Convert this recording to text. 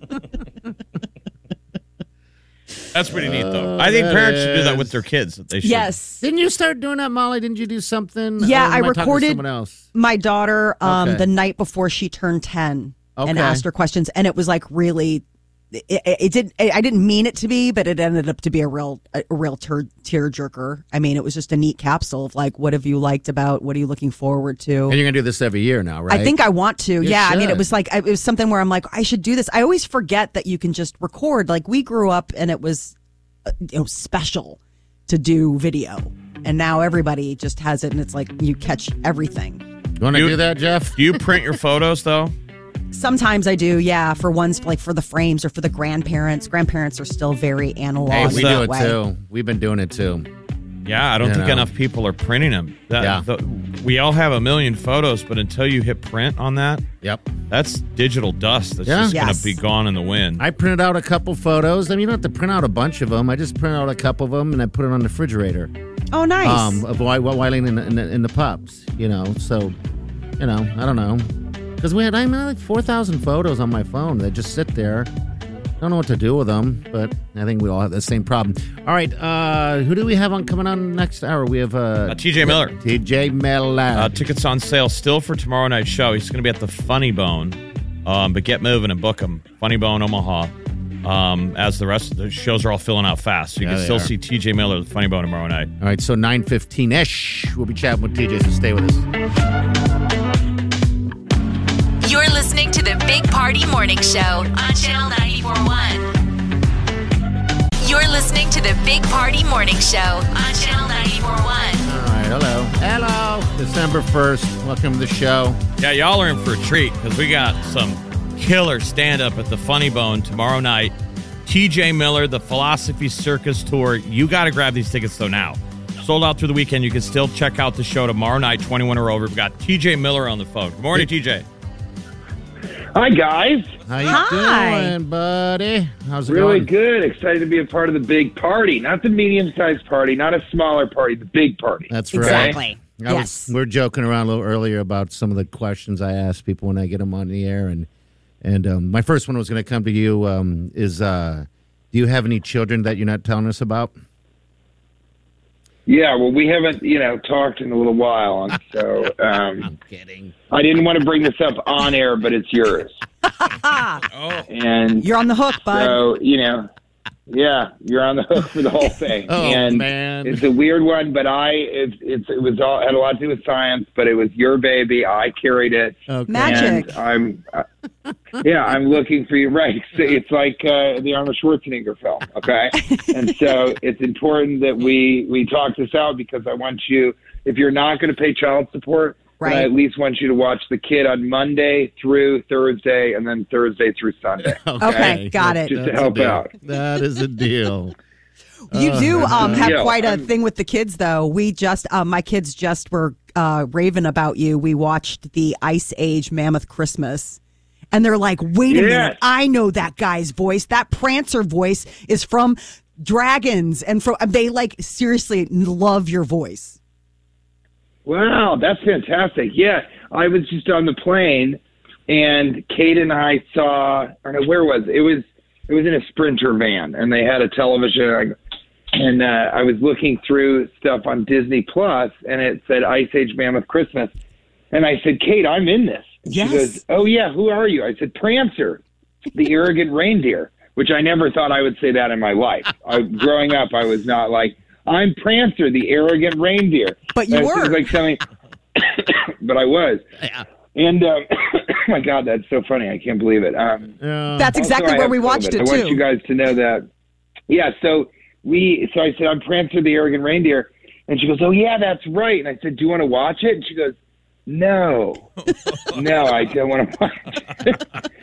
That's pretty neat, though. I think Uh, that parents should do that is- with their kids. that They should. Didn't you start doing that, Molly? Didn't you do something? Yeah, Or am I talking to recorded someone else. my daughter um, Okay. the night before she turned 10 and Okay. asked her questions. And it was like really, it, it, it did. I didn't mean it to be, but it ended up to be a real, a real tear tearjerker. I mean, it was just a neat capsule of like, what have you liked about? What are you looking forward to? And you're going to do this every year now, right? I think I want to. You yeah. I mean, it should. was like, it was something where I'm like, I should do this. I always forget that you can just record. Like, we grew up and it was, uh, you know, special to do video. And now everybody just has it and it's like you catch everything. You want to do that, Jeff? Do you print your photos, though? Sometimes I do, yeah, for ones like for the frames or for the grandparents. Grandparents are still very analog. Hey, we in do that it way. too. We've been doing it too. Yeah, I don't You think know. enough people are printing them. That, Yeah. the- we all have a million photos, but until you hit print on that, yep, that's digital dust that's Yeah. just going Yes. to be gone in the wind. I printed out a couple photos. I mean, you don't have to print out a bunch of them. I just print out a couple of them and I put it on the refrigerator. Oh, nice. Um, of Wy- Wy- Wylie and, the- and, the- and the pups, you know. So, you know, I don't know. Because we had, I mean, like 4,000 photos on my phone. They just sit there. Don't know what to do with them, but I think we all have the same problem. All right, uh, who do we have on coming on next hour? We have uh, Uh, TJ Miller. TJ Miller. Uh, tickets on sale still for tomorrow night's show. He's going to be at the Funny Bone, um, but get moving and book him. Funny Bone Omaha. Um, as the rest of the shows are all filling out fast, so you Yeah, can they still are. see TJ Miller at the Funny Bone tomorrow night. All right, so 9.15 ish. We'll be chatting with TJ, so stay with us. You're listening to the Big Party Morning Show on Channel 941. You're listening to the Big Party Morning Show on Channel 941. All right, hello. Hello. December 1st. Welcome to the show. Yeah, y'all are in for a treat because we got some killer stand up at the Funny Bone tomorrow night. TJ Miller, the Philosophy Circus Tour. You got to grab these tickets, though, now. Sold out through the weekend. You can still check out the show tomorrow night, 21 or over. We've got TJ Miller on the phone. Good morning, TJ. Hi, guys. How you Hi. doing, buddy? How's it really going? good. Excited to be a part of the big party. Not the medium sized party, not a smaller party, the big party. That's right. I was- we are joking around a little earlier about some of the questions I ask people when I get them on the air, and and um, my first one was going to come to you. Um, is uh, do you have any children that you're not telling us about? Yeah, well, we haven't, you know, talked in a little while. And so um, I'm kidding. I didn't want to bring this up on air, but it's yours. And You're on the hook, bud. So, you know, yeah, you're on the hook for the whole thing. Oh, and man. It's a weird one, but I, it, it's it was all, had a lot to do with science, but it was your baby. I carried it. Oh, Okay. And I'm, uh, yeah, I'm looking for you. Right. So it's like uh, the Arnold Schwarzenegger film. Okay. and so it's important that we, we talk this out because I want you, if you're not going to pay child support, then I Right. at least want you to watch the kid on Monday through Thursday and then Thursday through Sunday. Just uh, to That's a help deal. out. That is a deal. You Oh, do that's um, a have deal. quite a thing with the kids, though. We just, um, my kids just were uh, raving about you. We watched the Ice Age Mammoth Christmas, and they're like, "Wait a Yes. minute! I know that guy's voice. That Prancer voice is from Dragons." And from they like seriously love your voice. Wow, that's fantastic. Yeah, I was just on the plane, and Kate and I saw. I don't know where it was it was it was in a Sprinter van, and they had a television. And I, and uh, I was looking through stuff on Disney Plus, and it said Ice Age Mammoth Christmas, and I said, Kate, I'm in this. And She goes, Oh yeah, who are you? I said, Prancer, the arrogant reindeer, which I never thought I would say that in my life. I, growing up, I was not like. I'm Prancer, the arrogant reindeer. But you And it seems were. like something. but I was. And um, my God, that's so funny! I can't believe it. Um, That's also, exactly I where have we COVID. watched it, I want too. you guys to know that. Yeah. So we. So I said, I'm Prancer the Arrogant Reindeer, and she goes, Oh yeah, that's right. And I said, Do you want to watch it? And she goes, No, no, I don't want to watch it.